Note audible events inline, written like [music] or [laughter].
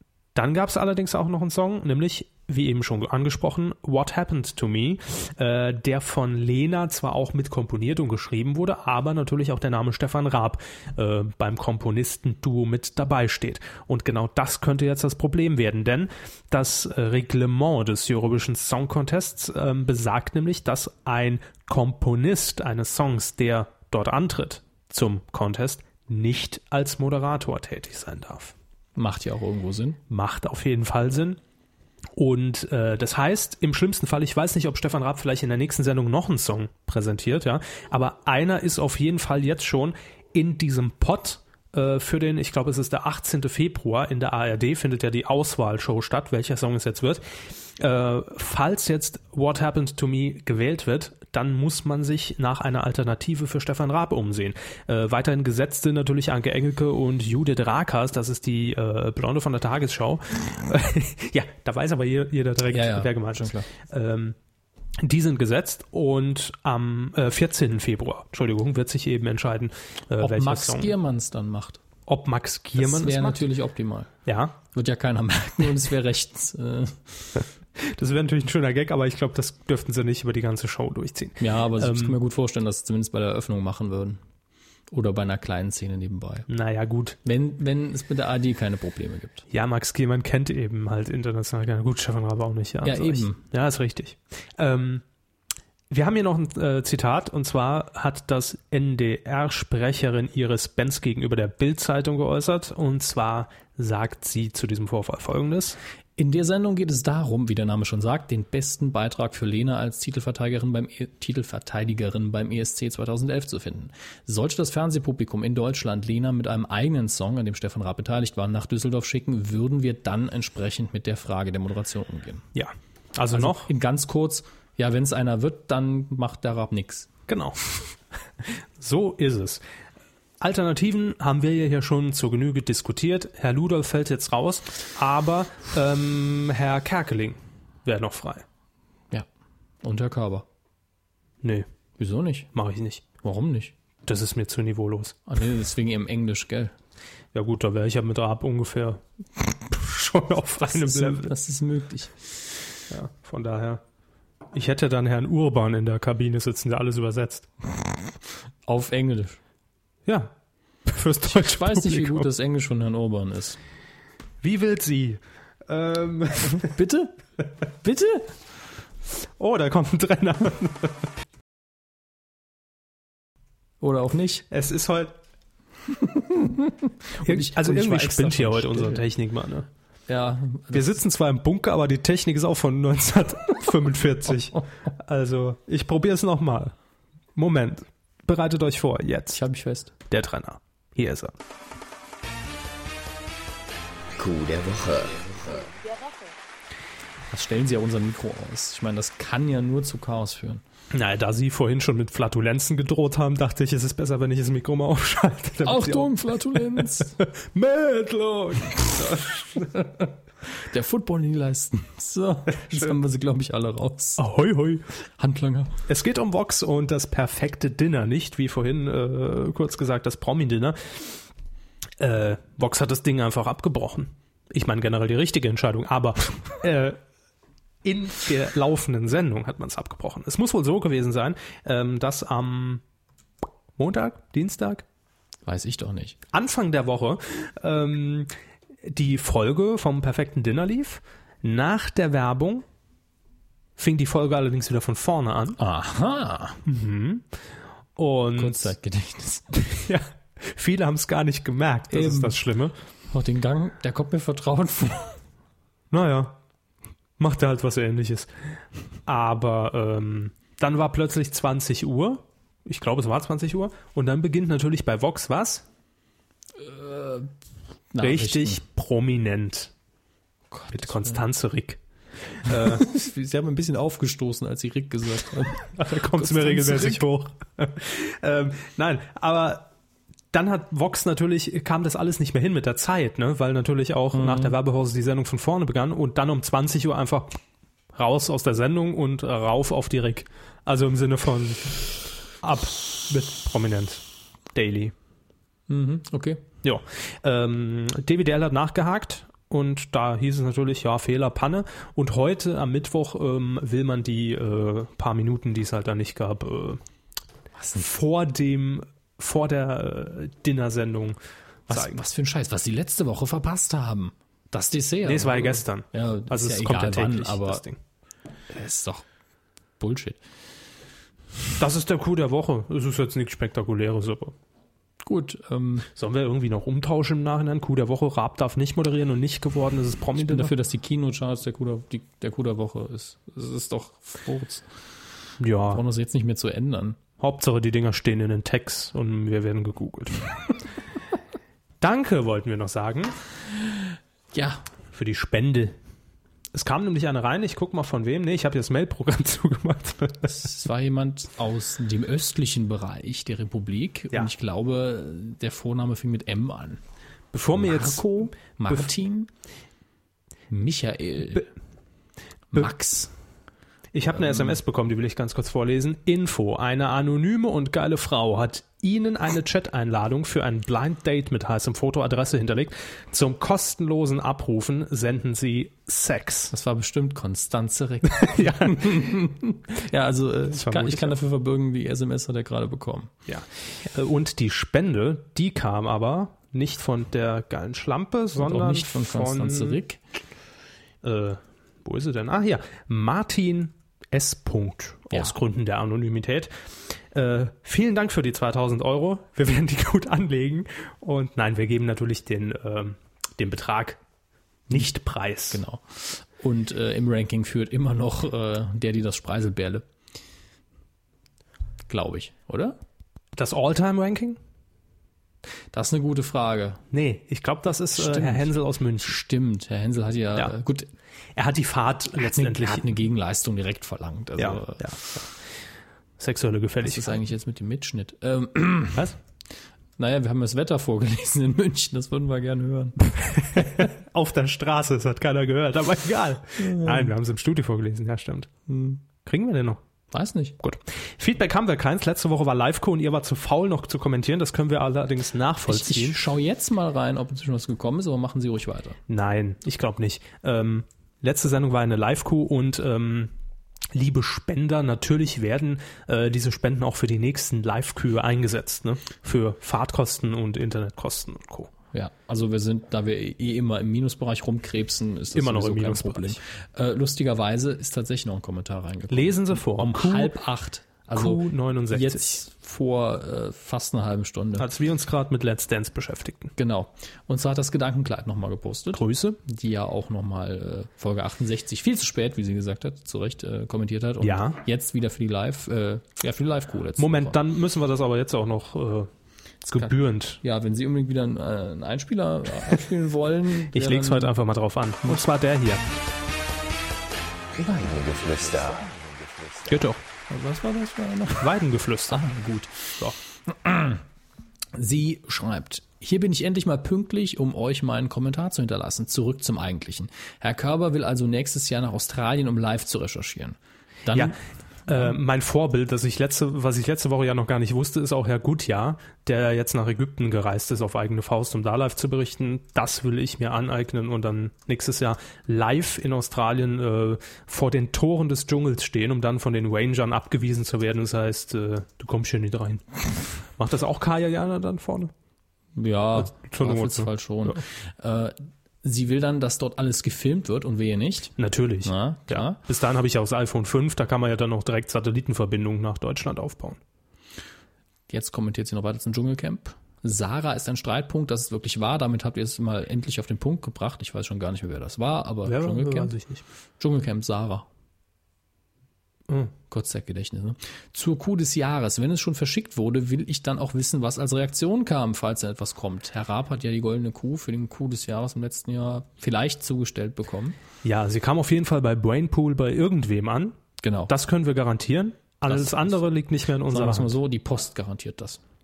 dann gab es allerdings auch noch einen Song, nämlich, wie eben schon angesprochen, What Happened to Me, äh, der von Lena zwar auch mit komponiert und geschrieben wurde, aber natürlich auch der Name Stefan Raab äh, beim Komponistenduo mit dabei steht. Und genau das könnte jetzt das Problem werden, denn das äh, Reglement des Eurovision Song Contests ähm, besagt nämlich, dass ein Komponist eines Songs, der dort antritt zum Contest, nicht als Moderator tätig sein darf macht ja auch irgendwo Sinn. macht auf jeden Fall Sinn. Und äh, das heißt, im schlimmsten Fall, ich weiß nicht, ob Stefan Raab vielleicht in der nächsten Sendung noch einen Song präsentiert, ja, aber einer ist auf jeden Fall jetzt schon in diesem Pot äh, für den, ich glaube, es ist der 18. Februar in der ARD, findet ja die Auswahlshow statt, welcher Song es jetzt wird. Äh, falls jetzt What Happened to Me gewählt wird, dann muss man sich nach einer Alternative für Stefan Raab umsehen. Äh, weiterhin gesetzt sind natürlich Anke Engelke und Judith Rakas, das ist die äh, Blonde von der Tagesschau. [laughs] ja, da weiß aber jeder, jeder direkt, Ja, ja, wer gemeint schon ist. klar. Ähm, die sind gesetzt und am äh, 14. Februar, Entschuldigung, wird sich eben entscheiden, äh, Ob welcher Max Song, Giermanns dann macht. ob Max Giermann Das es wäre macht. natürlich optimal. Ja, Wird ja keiner [laughs] merken und es wäre recht. Äh, das wäre natürlich ein schöner Gag, aber ich glaube, das dürften sie nicht über die ganze Show durchziehen. ja, aber Ähm. ich kann mir gut vorstellen, dass sie zumindest bei der Eröffnung machen würden. Oder bei einer kleinen Szene nebenbei. Naja, gut. Wenn, wenn es mit der AD keine Probleme gibt. Ja, Max Gehmann kennt eben halt international gerne. Gut, Stefan Rabe auch nicht. Ja, Ja, hast recht. eben. Ja, ist richtig. Ähm, wir haben hier noch ein äh, Zitat und zwar hat das NDR-Sprecherin Iris Benz gegenüber der Bild-Zeitung geäußert und zwar sagt sie zu diesem Vorfall folgendes. In der Sendung geht es darum, wie der Name schon sagt, den besten Beitrag für Lena als Titelverteidigerin beim, E- Titelverteidigerin beim E ESC 2011 zu finden. Sollte das Fernsehpublikum in Deutschland Lena mit einem eigenen Song, an dem Stefan Raab beteiligt war, nach Düsseldorf schicken, würden wir dann entsprechend mit der Frage der Moderation umgehen. Ja, also, noch, In ganz kurz, ja, wenn es einer wird, dann macht der Raab nix. genau. [laughs] so ist es. Alternativen haben wir ja hier schon zur Genüge diskutiert. Herr Ludolf fällt jetzt raus, aber ähm, Herr Kerkeling wäre noch frei. Ja. Und Herr Körber. Nee, Wieso nicht? mache ich nicht. Warum nicht? Das ist mir zu niveaulos. Ah nee, deswegen im Englisch, gell? Ja gut, da wäre ich ja mit Raab ungefähr [laughs] schon auf einem Das ist, Level. das ist möglich. Ja, von daher. Ich hätte dann Herrn Urban in der Kabine sitzen, der alles übersetzt. Auf Englisch. Ja. Fürs deutsche Ich weiß nicht, wie Publikum. gut das Englisch von Herrn Orban ist. Wie will sie? Ähm, Bitte? Bitte? oh, da kommt ein Trainer. Oder auch nicht? Es ist [laughs] heute. ich- also und ich irgendwie war extra spinnt hier schon heute unsere still. Technik mal. Ne? Ja, Wir sitzen zwar im Bunker, aber die Technik ist auch von [laughs] 1945. Also ich probiere es nochmal. Moment. Bereitet euch vor, jetzt. ich habe mich fest. Der Trainer. Hier ist er. Coup der Woche. Das stellen sie ja unser Mikro aus. Ich meine, das kann ja nur zu Chaos führen. Na, da Sie vorhin schon mit Flatulenzen gedroht haben, dachte ich, es ist besser, wenn ich das Mikro mal [laughs] aufschalte. damit Sie Achtung, Flatulenz! auch- [laughs] Matlock! [laughs] Der Football in die Leisten. So, jetzt haben wir sie, glaube ich, alle raus. Ahoi, hoi. Handlanger. Es geht um Vox und das perfekte Dinner, nicht wie vorhin äh, kurz gesagt das Promi-Dinner. Äh, Vox hat das Ding einfach abgebrochen. Ich meine generell die richtige Entscheidung, aber äh, in der laufenden Sendung hat man es abgebrochen. Es muss wohl so gewesen sein, ähm, dass am Montag, Dienstag, Weiß ich doch nicht. Anfang der Woche ähm, die Folge vom perfekten Dinner lief. Nach der Werbung fing die Folge allerdings wieder von vorne an. Aha. Und Kurzzeitgedächtnis. ja, viele haben es gar nicht gemerkt. Das ist Eben. das Schlimme. Auch den Gang, der kommt mir vertraut vor. Naja, macht er halt was ähnliches. Aber ähm, dann war plötzlich 20 Uhr. Ich glaube, es war 20 Uhr. Und dann beginnt natürlich bei Vox was? Richtig prominent. Mit Konstanze Rick. Sie haben ein bisschen aufgestoßen, als sie Rick gesagt [laughs] haben. Da kommt es mir regelmäßig hoch. [laughs] ähm, nein, aber dann hat Vox natürlich, kam das alles nicht mehr hin mit der Zeit, ne? weil natürlich auch nach der Werbepause die Sendung von vorne begann und dann um 20 Uhr einfach raus aus der Sendung und rauf auf die Rick. Also im Sinne von ab mit prominent. Daily. Mhm, okay. Ja, ähm, DWDL hat nachgehakt und da hieß es natürlich, ja, Fehler, Panne. Und heute am Mittwoch ähm, will man die äh, paar Minuten, die es halt da nicht gab, äh, vor dem, vor der äh, Dinnersendung Was, zeigen. was für ein Scheiß, was sie letzte Woche verpasst haben. Das Dessert. Nee, es war ja gestern. Ja, Also ist es ja kommt ja egal täglich, wann, aber das Ding. ist doch Bullshit. Das ist der Coup der Woche. Es ist jetzt nichts Spektakuläres, aber Gut, ähm, sollen wir irgendwie noch umtauschen im Nachhinein? Coup der Woche, Raab darf nicht moderieren und nicht geworden, ist es Promi ich bin dafür, dass die Kinocharts der Kuder, die, der Kuder Woche ist. Es ist doch Furz. Ja. Brauchen das jetzt nicht mehr zu ändern. Hauptsache, die Dinger stehen in den Tags und wir werden gegoogelt. Danke wollten wir noch sagen Ja, für die Spende. Es kam nämlich eine rein, ich guck mal von wem. Nee, ich habe jetzt Mailprogramm [laughs] zugemacht. Es war jemand aus dem östlichen Bereich der Republik Ja. und ich glaube, der Vorname fing mit M an. Bevor mir jetzt Marco, Martin, Michael, Max. Ich habe eine SMS bekommen, die will ich ganz kurz vorlesen. Info. Eine anonyme und geile Frau hat Ihnen eine Chat-Einladung für ein Blind Date mit heißem Foto Adresse hinterlegt. Zum kostenlosen Abrufen senden Sie Sex. Das war bestimmt [laughs] Konstanze Reck. ja. [laughs] ja, also äh, ich, kann, vermute ich kann dafür verbürgen, die SMS hat er gerade bekommen. Ja. Äh, Und die Spende, die kam aber nicht von der geilen Schlampe, Und sondern auch nicht von Konstanze Rick. äh, wo ist sie denn? Ah, hier. Martin S. Punkt. Ja. Aus Gründen der Anonymität. Äh, vielen Dank für die 2000 Euro. Wir werden die gut anlegen. Und nein, wir geben natürlich den, ähm, den Betrag nicht preis. Genau. Und äh, im Ranking führt immer noch äh, der, die das Spreiselbärle. Glaube ich, oder? Das All-Time-Ranking? Das ist eine gute Frage. Nee, ich glaube, das ist äh, Stimmt. Herr Hensel aus München. Stimmt, Herr Hensel hat ja, Ja. Äh, gut, Er hat die Fahrt letztendlich. er hat eine Gegenleistung direkt verlangt. Also, ja, äh, ja, ja. Sexuelle Was ist Gefälligkeit. eigentlich jetzt mit dem Mitschnitt? Ähm, [clears throat] Was? naja, wir haben das Wetter vorgelesen in München, das würden wir gerne hören. Auf der Straße, das hat keiner gehört, aber egal. [laughs] Hm. Nein, wir haben es im Studio vorgelesen, ja, stimmt. Kriegen wir den noch? Weiß nicht. Gut. Feedback haben wir keins. Letzte Woche war Liveco und ihr war zu faul noch zu kommentieren. Das können wir allerdings Ich, nachvollziehen. ich schaue jetzt mal rein, ob inzwischen was gekommen ist, aber machen Sie ruhig weiter. Nein, ich glaube nicht. Ähm, letzte Sendung war eine Live-Coup und ähm, liebe Spender, natürlich werden äh, diese Spenden auch für die nächsten Live-Kühe eingesetzt. Ne? Für Fahrtkosten und Internetkosten und Co. Ja, also wir sind, da wir eh immer im Minusbereich rumkrebsen, ist das Immer noch sowieso im kein Minusbereich. Problem. Äh, lustigerweise ist tatsächlich noch ein Kommentar reingekommen. Lesen Sie vor. um Q- halb acht. Also Q69. jetzt vor äh, fast einer halben Stunde. Als wir uns gerade mit Let's Dance beschäftigten. Genau. Und zwar hat das Gedankenkleid nochmal gepostet. Grüße. die ja auch nochmal äh, Folge 68 viel zu spät, wie sie gesagt hat, zu Recht äh, kommentiert hat. Und Ja. jetzt wieder für die Live, äh, ja, für die Live-Crew letzte Moment, Woche. dann müssen wir das aber jetzt auch noch äh, gebührend. Ja, wenn sie unbedingt wieder einen, äh, einen Einspieler [laughs] äh, einspielen wollen. Ich der leg's dann- heute einfach mal drauf an. Und zwar der hier. Weidengeflüster. Geht doch. Was war das für einer? Weidengeflüster. Ah, gut. So. Sie schreibt, hier bin ich endlich mal pünktlich, um euch meinen Kommentar zu hinterlassen. Zurück zum Eigentlichen. Herr Körber will also nächstes Jahr nach Australien, um live zu recherchieren. Dann Ja. Äh, mein Vorbild, das ich letzte, was ich letzte Woche ja noch gar nicht wusste, ist auch Herr Gutjahr, der jetzt nach Ägypten gereist ist auf eigene Faust, um da live zu berichten. Das will ich mir aneignen und dann nächstes Jahr live in Australien äh, vor den Toren des Dschungels stehen, um dann von den Rangern abgewiesen zu werden. Das heißt, äh, du kommst hier nicht rein. Macht das auch Kaya Jana dann vorne? Ja, zur im Not, Zweifelsfall schon. Äh, sie will dann, dass dort alles gefilmt wird und wehe nicht. Natürlich. Na, klar. Bis dahin habe ich ja das iPhone 5, da kann man ja dann auch direkt Satellitenverbindungen nach Deutschland aufbauen. Jetzt kommentiert sie noch weiter zum Dschungelcamp. Sarah ist ein Streitpunkt, das ist wirklich wahr. Damit habt ihr es mal endlich auf den Punkt gebracht. Ich weiß schon gar nicht mehr, wer das war, aber Dschungelcamp, ich nicht. Dschungelcamp Sarah. Hm. Kurzzeitgedächtnis. Ne? Zur Kuh des Jahres. Wenn es schon verschickt wurde, will ich dann auch wissen, was als Reaktion kam, falls da etwas kommt. Herr Raab hat ja die goldene Kuh für den Kuh des Jahres im letzten Jahr vielleicht zugestellt bekommen. Ja, sie kam auf jeden Fall bei Brainpool bei irgendwem an. Genau. Das können wir garantieren. Alles andere liegt nicht mehr in Sagen unserer wir es mal Hand. so, die Post garantiert das.